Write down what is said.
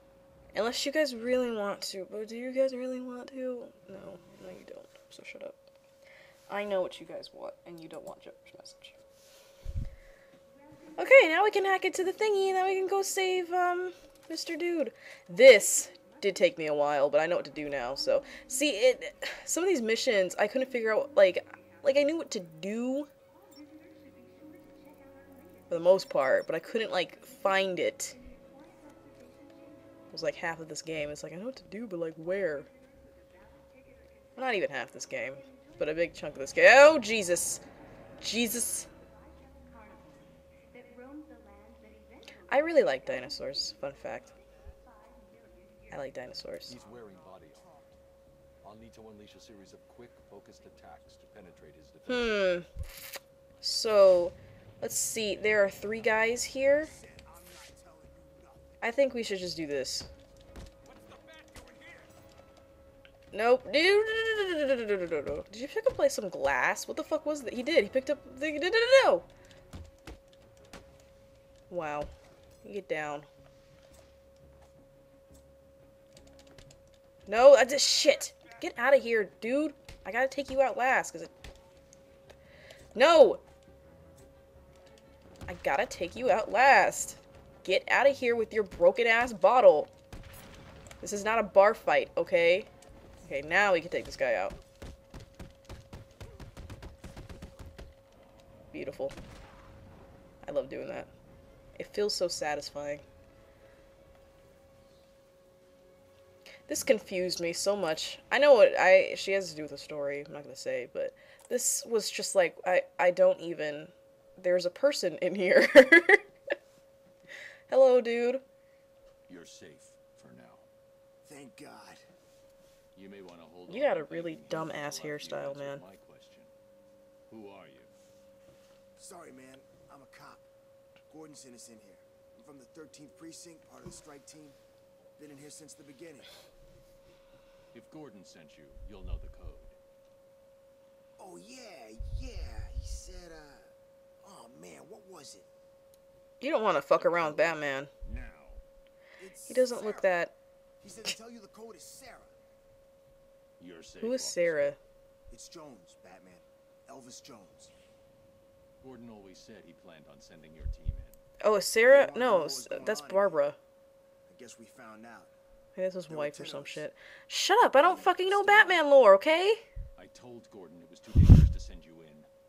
Unless you guys really want to. But do you guys really want to? No. No, you don't. So shut up. I know what you guys want, and you don't want Joker's message. Okay, now we can hack it to the thingy, and then we can go save, um, Mr. Dude. This did take me a while, but I know what to do now, so. See, it, some of these missions, I couldn't figure out, like, like I knew what to do, for the most part, but I couldn't, like, find it. It was like half of this game. It's like, I know what to do, but, like, where? Not even half this game but a big chunk of this game. Oh, Jesus. Jesus. I really like dinosaurs. Fun fact. I like dinosaurs. He's wearing body armor. I'll need to unleash a series of quick, focused attacks to penetrate his defense. Hmm. So, let's see. There are three guys here. I think we should just do this. Nope. Did you pick up like some glass? What the fuck was that? He did. He picked up the. No. Wow. Get down. No, I just shit. Get out of here, dude. I gotta take you out last, cause it. No. I gotta take you out last. Get out of here with your broken ass bottle. This is not a bar fight, okay? Okay, now we can take this guy out. Beautiful. I love doing that. It feels so satisfying. This confused me so much. I know what I she has to do with the story, I'm not gonna say, but this was just like I I don't even there's a person in here. Hello, dude. You're safe for now. Thank God. You may want to hold. You got a really dumb ass hairstyle, man. My question. Who are you? Sorry, man. I'm a cop. Gordon sent us in here. I'm from the 13th precinct, part of the strike team. Been in here since the beginning. If Gordon sent you, you'll know the code. Oh yeah, yeah. He said, uh, oh man, what was it? You don't want to fuck around with Batman. Now. He doesn't look that He said to tell you the code is Sarah. You're safe. Who is officer. Sarah? It's Jones, Batman. Elvis Jones. Gordon always said he planned on sending your team in. Oh, is Sarah? No, what's s- going that's. Barbara. I guess we found out. Maybe that's his There wife or some us. shit. Shut up! I don't fucking know Batman lore, okay? I told Gordon it was too dangerous to send you in.